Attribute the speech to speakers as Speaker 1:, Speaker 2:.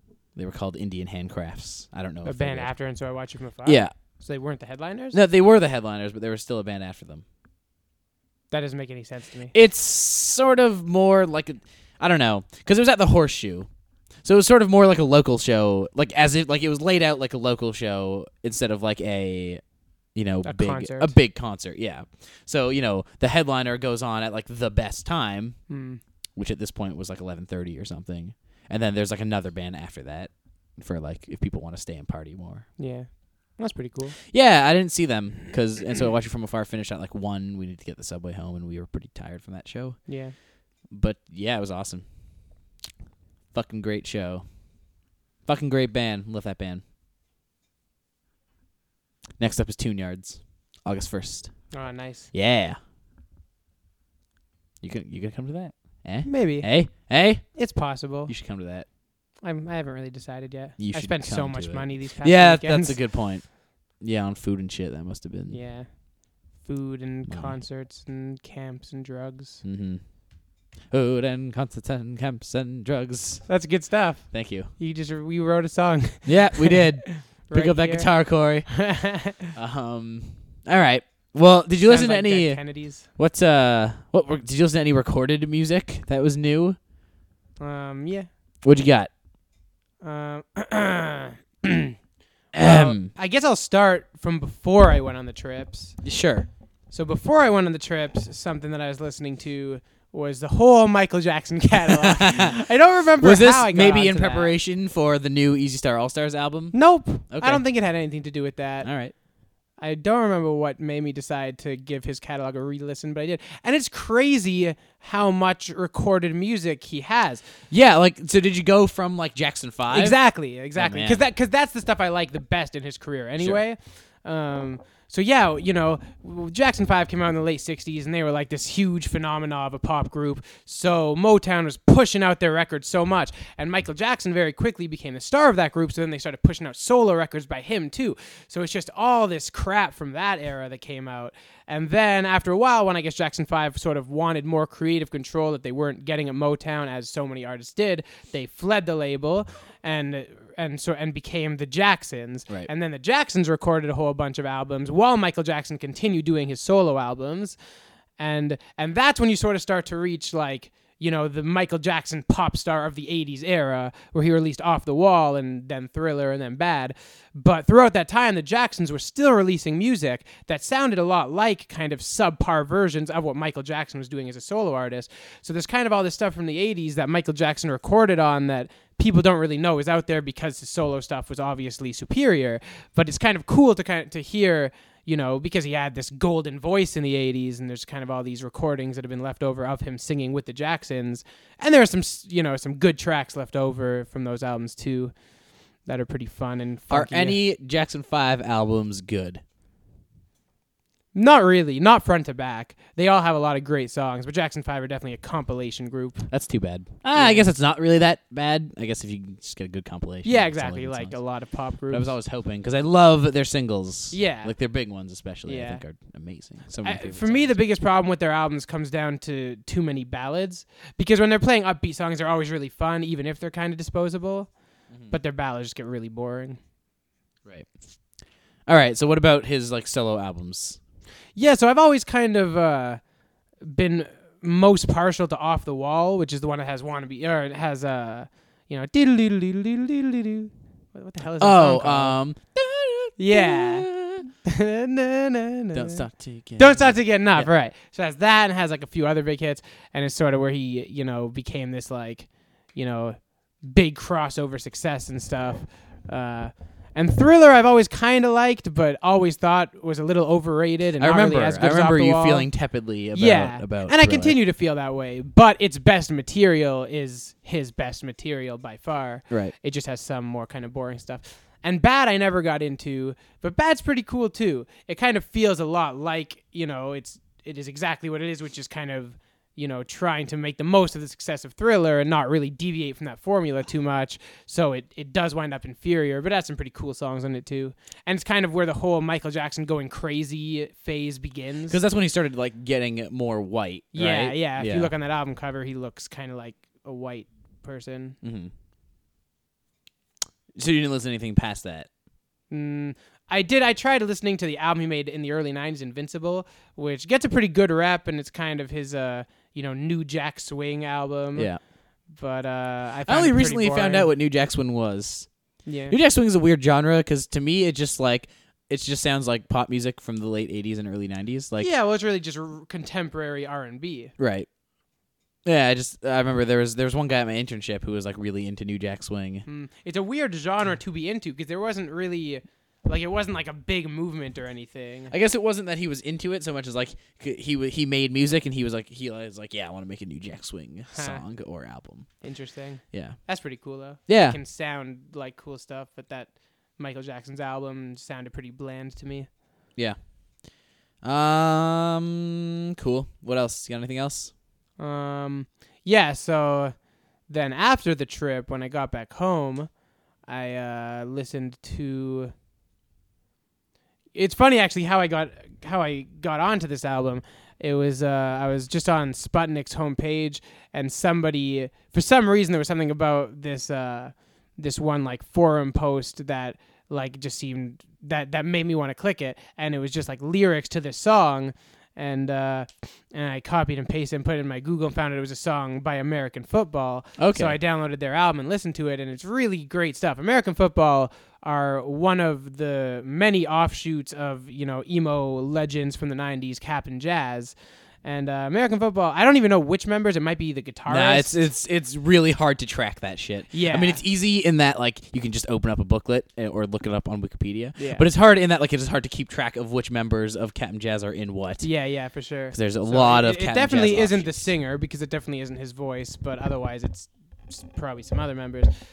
Speaker 1: They were called Indian Handcrafts. I don't know.
Speaker 2: A
Speaker 1: if they're
Speaker 2: band
Speaker 1: good.
Speaker 2: after, and so I watched you from afar.
Speaker 1: Oh, Yeah,
Speaker 2: So they weren't the headliners.
Speaker 1: no, they were the headliners, but they were still a band after them.
Speaker 2: That doesn't make any sense to me.
Speaker 1: It's sort of more like a, I don't know, because it was at the Horseshoe, so it was sort of more like a local show, like as if like it was laid out like a local show instead of like a, you know,
Speaker 2: A
Speaker 1: big
Speaker 2: concert.
Speaker 1: a big concert. Yeah, so you know the headliner goes on at like the best time,
Speaker 2: Hmm.
Speaker 1: which at this point was like 11:30 or something. And then there's like another band after that for like if people want to stay and party more.
Speaker 2: Yeah. That's pretty cool.
Speaker 1: Yeah, I didn't see them cuz and so I watched it from afar finish at like 1. We need to get the subway home and we were pretty tired from that show.
Speaker 2: Yeah.
Speaker 1: But yeah, it was awesome. Fucking great show. Fucking great band. Love that band. Next up is Tune Yards, August 1st.
Speaker 2: Oh, nice.
Speaker 1: Yeah. You can you gonna come to that? Eh?
Speaker 2: Maybe.
Speaker 1: Hey? Hey?
Speaker 2: It's possible.
Speaker 1: You should come to that.
Speaker 2: I'm, I haven't really decided yet.
Speaker 1: You
Speaker 2: I
Speaker 1: should
Speaker 2: spent so
Speaker 1: come
Speaker 2: much
Speaker 1: to it.
Speaker 2: money these past
Speaker 1: Yeah,
Speaker 2: weekends.
Speaker 1: that's a good point. Yeah, on food and shit, that must have been.
Speaker 2: Yeah. Food and
Speaker 1: Money. Mm.
Speaker 2: concerts and camps and drugs.
Speaker 1: hmm Food and concerts and camps and drugs.
Speaker 2: That's good stuff.
Speaker 1: Thank you.
Speaker 2: You just we wrote a song.
Speaker 1: Yeah, we did. Pick
Speaker 2: right
Speaker 1: up that
Speaker 2: here.
Speaker 1: guitar, Corey. Um, all right. Well, did you
Speaker 2: Sounds
Speaker 1: listen
Speaker 2: like
Speaker 1: to any?
Speaker 2: Dead Kennedys?
Speaker 1: What's uh? What were- did you listen to any recorded music that was new?
Speaker 2: Um, yeah.
Speaker 1: What you got?
Speaker 2: Um, well,
Speaker 1: Um,
Speaker 2: I guess I'll start from before I went on the trips.
Speaker 1: sure.
Speaker 2: So before I went on the trips, something that I was listening to was the whole Michael Jackson catalog. I don't remember
Speaker 1: Was this
Speaker 2: how I got
Speaker 1: maybe in
Speaker 2: onto that.
Speaker 1: preparation for the new Easy Star All Stars album?
Speaker 2: Nope.
Speaker 1: Okay.
Speaker 2: I don't think it had anything to do with that.
Speaker 1: All right.
Speaker 2: I don't remember what made me decide to give his catalog a re-listen, but I did. And it's crazy how much recorded music he has.
Speaker 1: Yeah, like so. Did you go from like Jackson Five?
Speaker 2: Exactly, exactly.
Speaker 1: man.
Speaker 2: Because that because that's the stuff I like the best in his career anyway. Um, so yeah, you know, w- Jackson Five came out in the late '60s, and they were like this huge phenomena of a pop group. So Motown was pushing out their records so much, and Michael Jackson very quickly became the star of that group. So then they started pushing out solo records by him too. So it's just all this crap from that era that came out. And then after a while, when I guess Jackson Five sort of wanted more creative control that they weren't getting at Motown as so many artists did, they fled the label and and so and became the Jacksons.
Speaker 1: Right.
Speaker 2: And then the Jacksons recorded a whole bunch of albums while Michael Jackson continued doing his solo albums. And and that's when you sort of start to reach like you know the Michael Jackson pop star of the 80s era where he released Off the Wall and then Thriller and then Bad. But throughout that time the Jacksons were still releasing music that sounded a lot like kind of subpar versions of what Michael Jackson was doing as a solo artist. So there's kind of all this stuff from the 80s that Michael Jackson recorded on that people don't really know is out there because his solo stuff was obviously superior. But it's kind of cool to kind of, to hear, you know, because he had this golden voice in the '80s, and there's kind of all these recordings that have been left over of him singing with the Jacksons, and there are some, s- you know, some good tracks left over from those albums too, that are pretty fun and
Speaker 1: Are
Speaker 2: funky.
Speaker 1: any Jackson Five albums good?
Speaker 2: Not really, not front to back. They all have a lot of great songs, but Jackson Five are definitely a compilation group.
Speaker 1: That's too bad. Ah, I guess it's not really that bad. I guess if you just get a good compilation.
Speaker 2: Yeah,
Speaker 1: it's all
Speaker 2: exactly,
Speaker 1: good
Speaker 2: like
Speaker 1: songs.
Speaker 2: a lot of pop groups.
Speaker 1: But I was always hoping because I love their singles.
Speaker 2: Yeah.
Speaker 1: like their big ones especially. I
Speaker 2: Yeah.
Speaker 1: think are amazing. Some of my
Speaker 2: I,
Speaker 1: favorite
Speaker 2: for me, the
Speaker 1: songs.
Speaker 2: biggest problem with their albums comes down to too many ballads. Because when they're playing upbeat songs, they're always really fun, even if they're kind of disposable.
Speaker 1: Mhm.
Speaker 2: But their ballads just get really boring.
Speaker 1: right. All right. So what about his like solo albums?
Speaker 2: Yeah, so I've always kind of uh, been most partial to "Off the Wall," which is the one that has "Wannabe" or it has uh, you know, diddle-diddle-diddle-diddle-diddle-diddle. What what the hell is that
Speaker 1: Oh,
Speaker 2: song called?
Speaker 1: um,
Speaker 2: Yeah. Na, na, na,
Speaker 1: Don't
Speaker 2: na.
Speaker 1: stop to get.
Speaker 2: Don't Stop to Get Enough,
Speaker 1: Yeah.
Speaker 2: right. So that's that and has like a few other big hits. And it's sort of where he, you know, became this like, you know, big crossover success and stuff. Uh, and Thriller I've always kind of liked, but always thought was a little overrated and
Speaker 1: I
Speaker 2: not
Speaker 1: remember.
Speaker 2: really as good
Speaker 1: I
Speaker 2: as Off
Speaker 1: remember
Speaker 2: the
Speaker 1: you
Speaker 2: Wall.
Speaker 1: feeling tepidly about
Speaker 2: yeah,
Speaker 1: about.
Speaker 2: and I
Speaker 1: Thriller.
Speaker 2: continue to feel that way. But its best material is his best material by far.
Speaker 1: Right.
Speaker 2: It just has some more kind of boring stuff. And bad I never got into, but bad's pretty cool too. It kind of feels a lot like, you know, it's it is exactly what it is, which is kind of, you know, trying to make the most of the success of thriller and not really deviate from that formula too much. So it, it does wind up inferior, but it has some pretty cool songs on it too. And it's kind of where the whole Michael Jackson going crazy phase begins.
Speaker 1: Because that's when he started like getting more white.
Speaker 2: Yeah,
Speaker 1: right?
Speaker 2: yeah. If
Speaker 1: yeah.
Speaker 2: you look on that album cover, he looks kinda like a white person.
Speaker 1: hmm So you didn't listen to anything past that.
Speaker 2: Mm, I did. I tried listening to the album he made in the early '90s, "Invincible," which gets a pretty good rep, and it's kind of his, uh, you know, new Jack Swing album.
Speaker 1: Yeah.
Speaker 2: But uh, I,
Speaker 1: I
Speaker 2: found
Speaker 1: only
Speaker 2: it pretty
Speaker 1: recently found
Speaker 2: boring.
Speaker 1: out what New Jack Swing was.
Speaker 2: Yeah.
Speaker 1: New Jack Swing is a weird genre because to me it just like it just sounds like pop music from the late '80s and early '90s. Like
Speaker 2: yeah. Well, it's really just r- contemporary R and B.
Speaker 1: right. Yeah, I just I remember there was there was one guy at my internship who was like really into New Jack Swing.
Speaker 2: Mm. It's a weird genre to be into because there wasn't really, like, it wasn't like a big movement or anything.
Speaker 1: I guess it wasn't that he was into it so much as like c- he w- he made music and he was like he was like yeah I want to make a New Jack Swing
Speaker 2: Huh.
Speaker 1: song or album.
Speaker 2: Interesting.
Speaker 1: Yeah,
Speaker 2: That's pretty cool though.
Speaker 1: yeah.
Speaker 2: It can sound like cool stuff, but that Michael Jackson's album sounded pretty bland to me.
Speaker 1: Um, cool. What else? You got anything else?
Speaker 2: Um, yeah, so then after the trip, when I got back home, I uh, listened to. It's funny actually how I got how I got onto this album It was uh, I was just on Sputnik's homepage, and somebody for some reason there was something about this uh, this one like forum post that like just seemed that that made me want to click it, and it was just like lyrics to this song. And uh, and I copied and pasted and put it in my Google and found out it was a song by American Football.
Speaker 1: Okay.
Speaker 2: So I downloaded their album and listened to it, and it's really great stuff. American Football are one of the many offshoots of you know emo legends from the '90s, Cap and Jazz, and uh, American Football. I don't even know which members. It might be the guitarist.
Speaker 1: Nah, it's it's it's really hard to track that shit.
Speaker 2: Yeah.
Speaker 1: I mean it's easy in that like you can just open up a booklet eh, or look it up on Wikipedia.
Speaker 2: Yeah.
Speaker 1: But it's hard in that like it is hard to keep track of which members of Captain Jazz are in what.
Speaker 2: yeah, yeah, for sure.
Speaker 1: 'Cause there's a
Speaker 2: So
Speaker 1: lot
Speaker 2: it,
Speaker 1: of
Speaker 2: it,
Speaker 1: Captain
Speaker 2: definitely
Speaker 1: Jazz
Speaker 2: isn't the
Speaker 1: offshoots.
Speaker 2: singer because it definitely isn't his voice, but otherwise it's s- probably some other members,